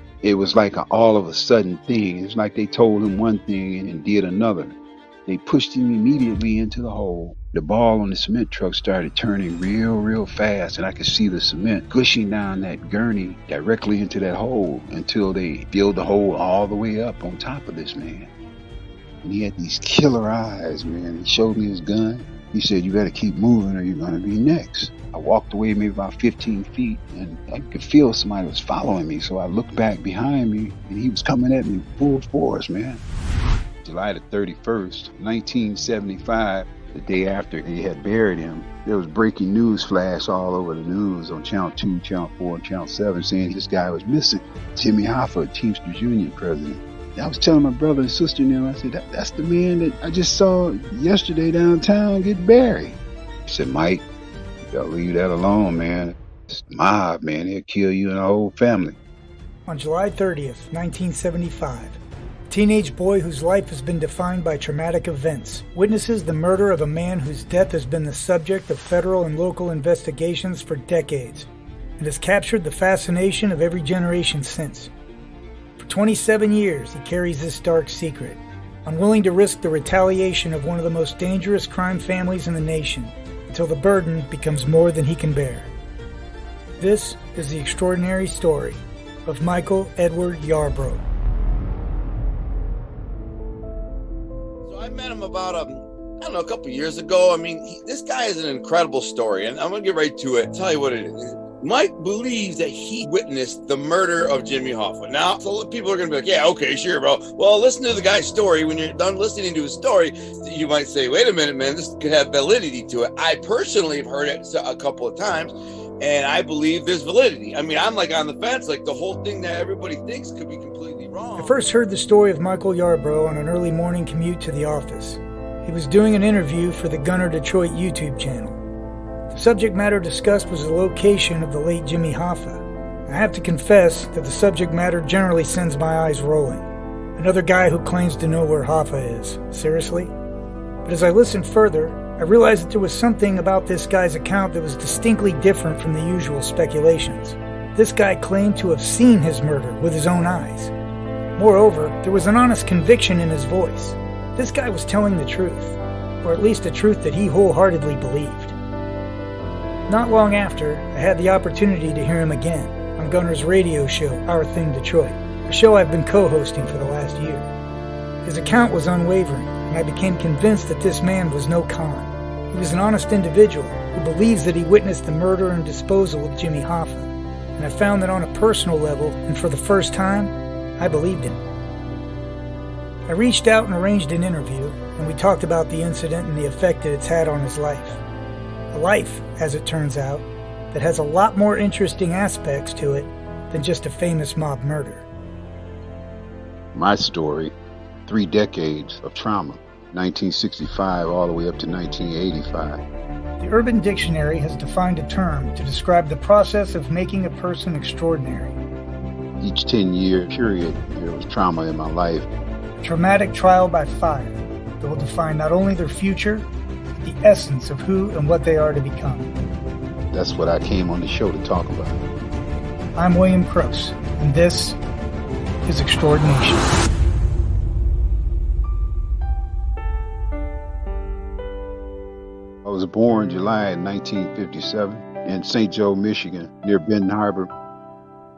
It was like all of a sudden thing. It's like they told him one thing and did another. They pushed him immediately into the hole. The ball on the cement truck started turning real, real fast, and I could see the cement gushing down that gurney directly into that hole until they filled the hole all the way up on top of this man. And he had these killer eyes, man. He showed me his gun. He said, You better keep moving or you're going to be next. I walked away maybe about 15 feet and I could feel somebody was following me. So I looked back behind me and he was coming at me full force, man. July the 31st, 1975, the day after they had buried him, there was breaking news flash all over the news on Channel 2, Channel 4, and Channel 7 saying this guy was missing. Jimmy Hoffa, Teamsters Union president. I was telling my brother and sister now, I said, that, that's the man that I just saw yesterday downtown get buried. He said, Mike, you gotta leave that alone, man. It's mob, man. He'll kill you and the whole family. On July 30th, 1975, teenage boy whose life has been defined by traumatic events witnesses the murder of a man whose death has been the subject of federal and local investigations for decades and has captured the fascination of every generation since. For 27 years, he carries this dark secret, unwilling to risk the retaliation of one of the most dangerous crime families in the nation until the burden becomes more than he can bear. This is the extraordinary story of Michael Edward Yarbrough. About um, I don't know, a couple years ago. I mean, he, this guy is an incredible story, and I'm gonna get right to it. Tell you what it is. Mike believes that he witnessed the murder of Jimmy Hoffa. Now, so people are going to be like, yeah, okay, sure, bro. Well, listen to the guy's story. When you're done listening to his story, you might say, wait a minute, man, this could have validity to it. I personally have heard it a couple of times, and I believe there's validity. I mean, I'm like on the fence, like the whole thing that everybody thinks could be completely wrong. I first heard the story of Michael Yarbrough on an early morning commute to the office. He was doing an interview for the Gunner Detroit YouTube channel. The subject matter discussed was the location of the late Jimmy Hoffa. I have to confess that the subject matter generally sends my eyes rolling. Another guy who claims to know where Hoffa is. Seriously? But as I listened further, I realized that there was something about this guy's account that was distinctly different from the usual speculations. This guy claimed to have seen his murder with his own eyes. Moreover, there was an honest conviction in his voice. This guy was telling the truth, or at least a truth that he wholeheartedly believed. Not long after, I had the opportunity to hear him again on Gunner's radio show, Our Thing Detroit, a show I've been co hosting for the last year. His account was unwavering, and I became convinced that this man was no con. He was an honest individual who believes that he witnessed the murder and disposal of Jimmy Hoffa, and I found that on a personal level, and for the first time, I believed him. I reached out and arranged an interview, and we talked about the incident and the effect that it's had on his life. A life, as it turns out, that has a lot more interesting aspects to it than just a famous mob murder. My story three decades of trauma, 1965 all the way up to 1985. The Urban Dictionary has defined a term to describe the process of making a person extraordinary. Each 10 year period, there was trauma in my life. Traumatic trial by fire that will define not only their future, but the essence of who and what they are to become. That's what I came on the show to talk about. I'm William Crouse, and this is Xtraordination. I was born July 1957 in St. Joe, Michigan, near Benton Harbor.